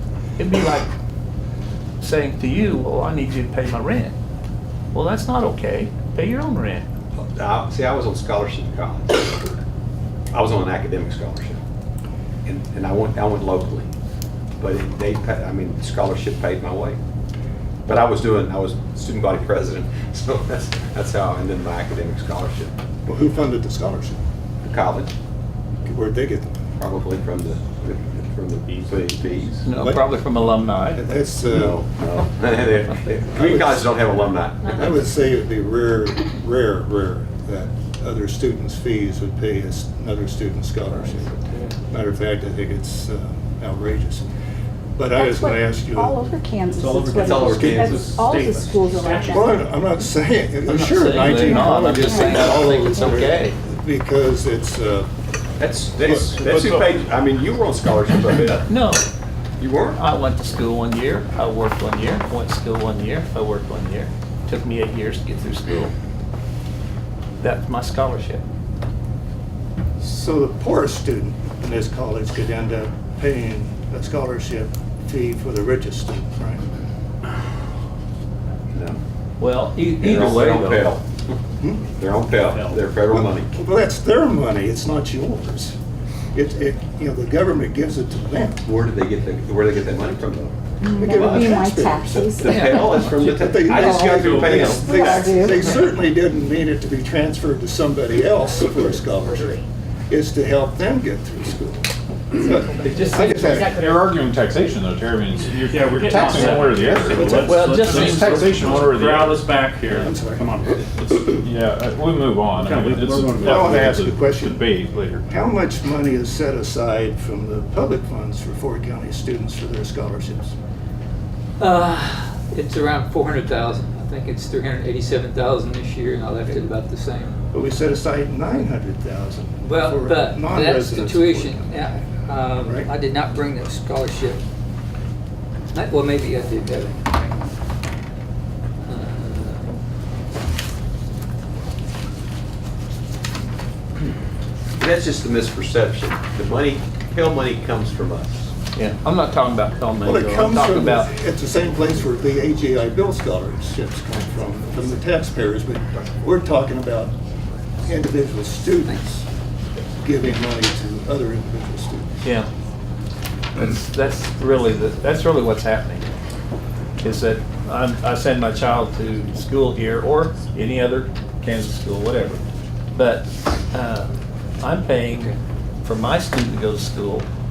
It'd be like saying to you, well, I need you to pay my rent. Well, that's not okay. Pay your own rent. I- See, I was on scholarship in college. I was on an academic scholarship. And, and I went, I went locally. But it- they, pa- I mean, scholarship paid my way. But I was doing, I was student body president, so that's, that's how, and then my academic scholarship Well, who funded the scholarship? to college, Where'd they get the money? probably from the, from the fees. No, What? probably from alumni. That's, No, uh, no. They- they- Community colleges don't have I alumni. would say it'd be rare, rare, rare that other students' fees would pay us another student's scholarship. Matter of fact, I think it's uh, outrageous. But I That's just want to what- ask you. uh, All over Kansas. It's all over- is what it's all it over is. That's- Kansas. All the State. schools are like Well, that. I'm not saying, I'm not sure, saying they're 19 not. I'm colleges. just saying I don't all think over it's the country okay. Because it's, uh, That's, that's, But- that's who but- paid, I mean, you were on scholarship, I bet. No, You weren't? I went to school one year, I worked one year, went to school one year, I worked one year. Took me eight years to get through school. That's my scholarship. so the poorest student in this college could end up paying a scholarship fee for the richest student, right? No. Well, e- They're either on- way they're on though. Hmm? Pell. They're on Pell, they're federal money. Well, that's their money, it's not yours. It, it, you know, the government gives it to them. Where did they get the, where did they get that money from though? They Mm, That give it would to be my taxpayers. taxes. The Pell is from the, But they- ta- I just got through they- Pell. They they certainly didn't mean it to be transferred to somebody else for a scholarship. It's to help them get through school. It just I seems just had- They're arguing taxation though, Terry, I mean, it's- Yeah, we're you're getting taxing off one way or the subject. other. Let's- Well, it let's- just let's- seems- taxation one way or the Corral other. us back here. I'm sorry. Come on. Yeah, uh, we move on. Okay, we- mean, it's- we're going to- I wanna ask it's you a question. Debate later. How much money is set aside from the public funds for Ford County students for their scholarships? Uh, It's around 400,000. I think it's 387,000 this year, and I left it about the same. But we set aside nine hundred thousand Well, for but that's the non-residents. of Ford tuition. County. Yeah, um, Right. I did not bring the scholarship. Not- Well, maybe I did have it. Uh, That's just a misperception. The money, Pell money comes from us. Yeah, I'm not talking about Pell Well, Mango, it I'm comes talking from, about, the- it's the same place where the AGI Bill scholarships come from, from the taxpayers, but we're talking about individual students giving money to other individual students. yeah. That's, that's really, the that's really what's happening. Is that I'm, I send my child to school here or any other Kansas school, whatever. But, uh, I'm paying for my student to go to school,